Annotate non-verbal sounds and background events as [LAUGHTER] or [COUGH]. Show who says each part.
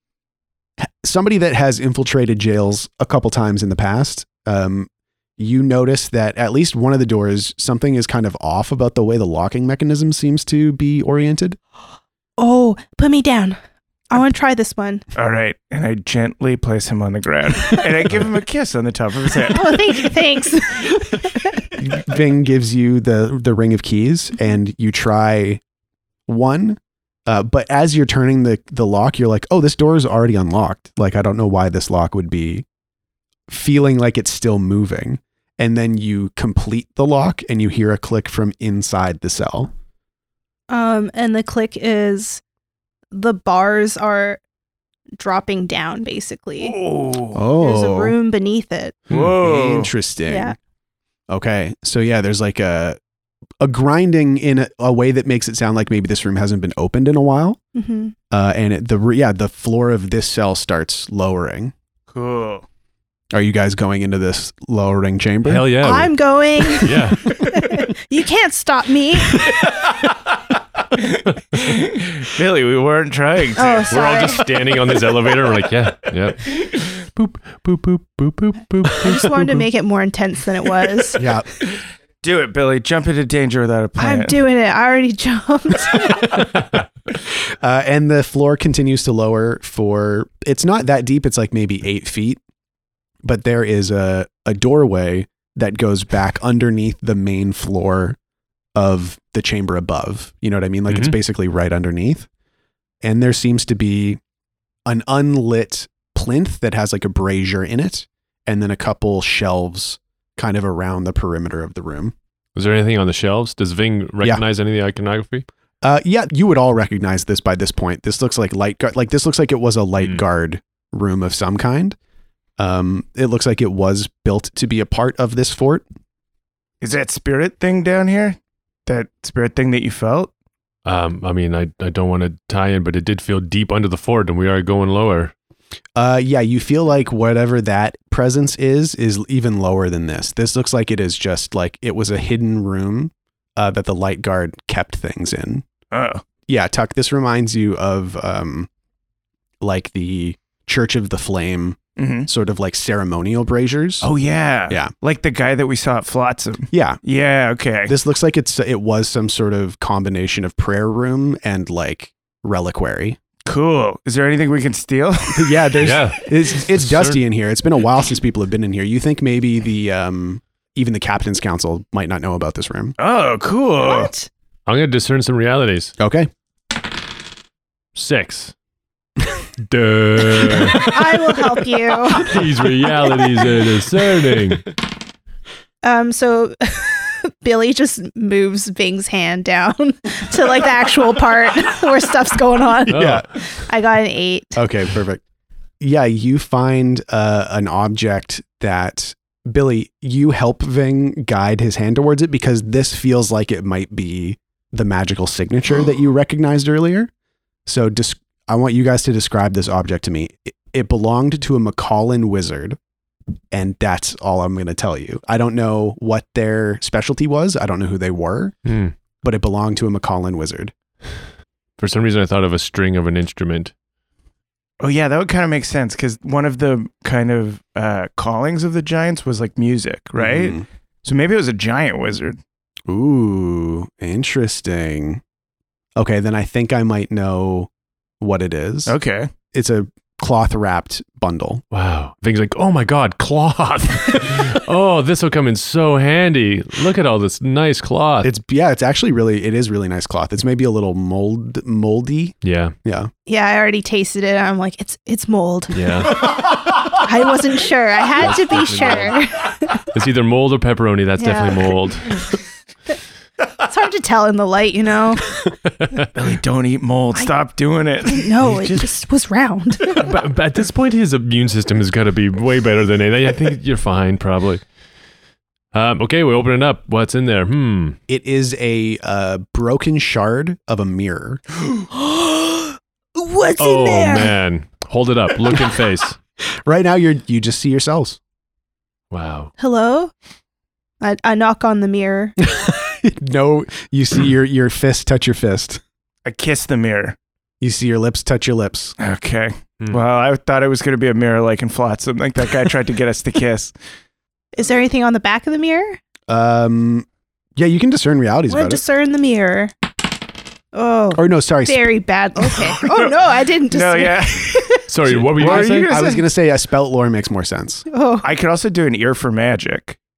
Speaker 1: Somebody that has infiltrated jails a couple times in the past, um, you notice that at least one of the doors, something is kind of off about the way the locking mechanism seems to be oriented.
Speaker 2: Oh, put me down. I want to try this one.
Speaker 3: All right. And I gently place him on the ground. [LAUGHS] and I give him a kiss on the top of his head.
Speaker 2: [LAUGHS] Oh, thank you. Thanks.
Speaker 1: Ving gives you the the ring of keys, and you try one. Uh, but as you're turning the the lock, you're like, "Oh, this door is already unlocked." Like, I don't know why this lock would be feeling like it's still moving. And then you complete the lock, and you hear a click from inside the cell.
Speaker 2: Um, and the click is the bars are dropping down, basically.
Speaker 3: Oh.
Speaker 2: There's a
Speaker 1: Oh,
Speaker 2: room beneath it.
Speaker 3: Whoa.
Speaker 1: interesting.
Speaker 2: Yeah.
Speaker 1: Okay, so yeah, there's like a a grinding in a, a way that makes it sound like maybe this room hasn't been opened in a while.
Speaker 2: hmm
Speaker 1: Uh, and it, the re- yeah, the floor of this cell starts lowering.
Speaker 3: Cool.
Speaker 1: Are you guys going into this lowering chamber?
Speaker 4: Hell yeah. we-
Speaker 2: I'm going.
Speaker 4: Oh. [LAUGHS] yeah.
Speaker 2: you can't stop me. Oh,
Speaker 3: Billy, we weren't trying to.
Speaker 2: Oh,
Speaker 4: We're all
Speaker 2: sorry.
Speaker 4: [LAUGHS] just standing on this elevator. We're like, yeah,
Speaker 2: [LAUGHS]
Speaker 4: yeah. Boop, boop, boop, boop, boop, boop.
Speaker 2: I just wanted to make it more intense than
Speaker 1: [LAUGHS]
Speaker 2: it was.
Speaker 1: Yeah.
Speaker 3: Do it, Billy. Jump into danger without a plan.
Speaker 2: I'm doing it. I already jumped.
Speaker 4: [LAUGHS]
Speaker 1: Uh, and the floor continues to lower for, it's not that deep. It's like maybe eight feet, but there is a, a doorway that goes back underneath the main floor of the chamber above. You know what I mean? Like it's
Speaker 4: Mhm.
Speaker 1: basically right underneath. And there seems to be an unlit plinth that has like a brazier in it, and then a couple shelves kind of around the perimeter of the room.
Speaker 4: Was there anything on the shelves? Does Ving recognize any of the iconography?
Speaker 1: Uh, yeah, you would all recognize this by this point. This looks like light guard. Like this looks like it was a light
Speaker 4: Mm.
Speaker 1: guard room of some kind. Um, it looks like it was built to be a part of this fort.
Speaker 3: Is that spirit thing down here? That spirit thing that you felt?
Speaker 4: Um, I mean, I, I don't want to tie in, but it did feel deep under the fort, and we are going lower.
Speaker 1: Uh, yeah, you feel like whatever that presence is is even lower than this. This looks like it is just like it was a hidden room uh, that the light guard kept things in.
Speaker 3: Oh.
Speaker 1: yeah, Tuck, this reminds you of um like the Church of the Flame
Speaker 3: hmm
Speaker 1: sort of like ceremonial braziers.
Speaker 3: Oh, yeah.
Speaker 1: Yeah.
Speaker 3: Like the guy that we saw at Flotsam.
Speaker 1: yeah.
Speaker 3: Yeah, okay.
Speaker 1: This looks like it's it was some sort of combination of prayer room and like reliquary.
Speaker 3: cool. Is there anything we can steal?
Speaker 1: [LAUGHS] yeah, there's
Speaker 4: Yeah.
Speaker 1: it's it's
Speaker 4: Sure.
Speaker 1: dusty in here. It's been a while since people have been in here. You think maybe the um even the captain's council might not know about this room.
Speaker 3: oh,
Speaker 2: [LAUGHS]
Speaker 3: cool.
Speaker 2: what?
Speaker 4: I'm going to discern some realities.
Speaker 1: Okay.
Speaker 2: [LAUGHS]
Speaker 4: Six. Duh.
Speaker 2: I will help you.
Speaker 4: These realities are discerning.
Speaker 2: Um, so [LAUGHS] Billy just moves Bing's hand down [LAUGHS] to like the actual part [LAUGHS] where stuff's going on.
Speaker 4: Oh.
Speaker 1: Yeah.
Speaker 2: I got an eight.
Speaker 1: Okay, perfect. Yeah, you find uh, an object that Billy, you help Ving guide his hand towards it because this feels like it might be the magical signature that you recognized earlier. So dis- I want you guys to describe this object to me. It, it belonged to a McCollin wizard, and that's all I'm going to tell you. I don't know what their specialty was. I don't know who they were,
Speaker 4: Hmm.
Speaker 1: but it belonged to a McCollin wizard.
Speaker 4: For some reason, I thought of a string of an instrument.
Speaker 3: Oh, yeah, that would kind of make sense because one of the kind of uh, callings of the giants was like music, right?
Speaker 1: Mhm.
Speaker 3: So maybe it was a giant wizard.
Speaker 1: Ooh, interesting. Okay, then I think I might know what it is.
Speaker 3: Okay.
Speaker 1: It's a cloth wrapped bundle.
Speaker 4: Wow. Things like, oh my God, cloth. oh, this will come in so handy. Look at all this nice cloth.
Speaker 1: It's yeah, it's actually really it is really nice cloth. It's maybe a little mold moldy.
Speaker 4: yeah.
Speaker 1: Yeah.
Speaker 2: Yeah, I already tasted it. I'm like, it's it's mold.
Speaker 4: Yeah.
Speaker 2: I wasn't sure. I had to be
Speaker 4: That's
Speaker 2: sure. [LAUGHS]
Speaker 4: definitely it's either mold or pepperoni. That's
Speaker 2: Yeah.
Speaker 4: definitely mold.
Speaker 2: It's hard to tell in the light, you know.
Speaker 3: Billy, don't eat mold. Stop doing it. [LAUGHS]
Speaker 2: No, it just was round. [LAUGHS]
Speaker 4: but, but at this point, his immune system has got to be way better than anything. I think you're fine, probably. Um, okay, we open it up. What's in there? Hmm.
Speaker 1: It is a uh, broken shard of a mirror.
Speaker 2: What's
Speaker 4: oh
Speaker 2: in there?
Speaker 4: man, hold it up. Look in face.
Speaker 1: Right now you're you just see yourselves. [LAUGHS]
Speaker 4: Wow.
Speaker 2: Hello? I, I knock on the mirror.
Speaker 1: no, you see your your fist touch your fist.
Speaker 3: I kissed the mirror.
Speaker 1: You see your lips touch your lips.
Speaker 3: Okay.
Speaker 4: Hmm.
Speaker 3: Well, I thought it was going to be a mirror like in Flotsam. Like that guy tried to
Speaker 2: [LAUGHS]
Speaker 3: get us to kiss.
Speaker 2: Is there anything on the back of the mirror?
Speaker 1: Um yeah, you can discern realities
Speaker 2: I want
Speaker 1: about
Speaker 2: to
Speaker 1: it.
Speaker 2: discern the mirror. Oh,
Speaker 1: Or no, sorry. sp-
Speaker 2: very bad. Okay. Oh no, I didn't. Just
Speaker 3: no,
Speaker 2: [LAUGHS]
Speaker 3: yeah.
Speaker 4: Sorry, what were you
Speaker 3: What
Speaker 4: going
Speaker 3: are
Speaker 4: to say?
Speaker 3: you-
Speaker 1: I was going to say a spout lore makes more sense.
Speaker 2: Oh,
Speaker 3: I could also do an ear for magic.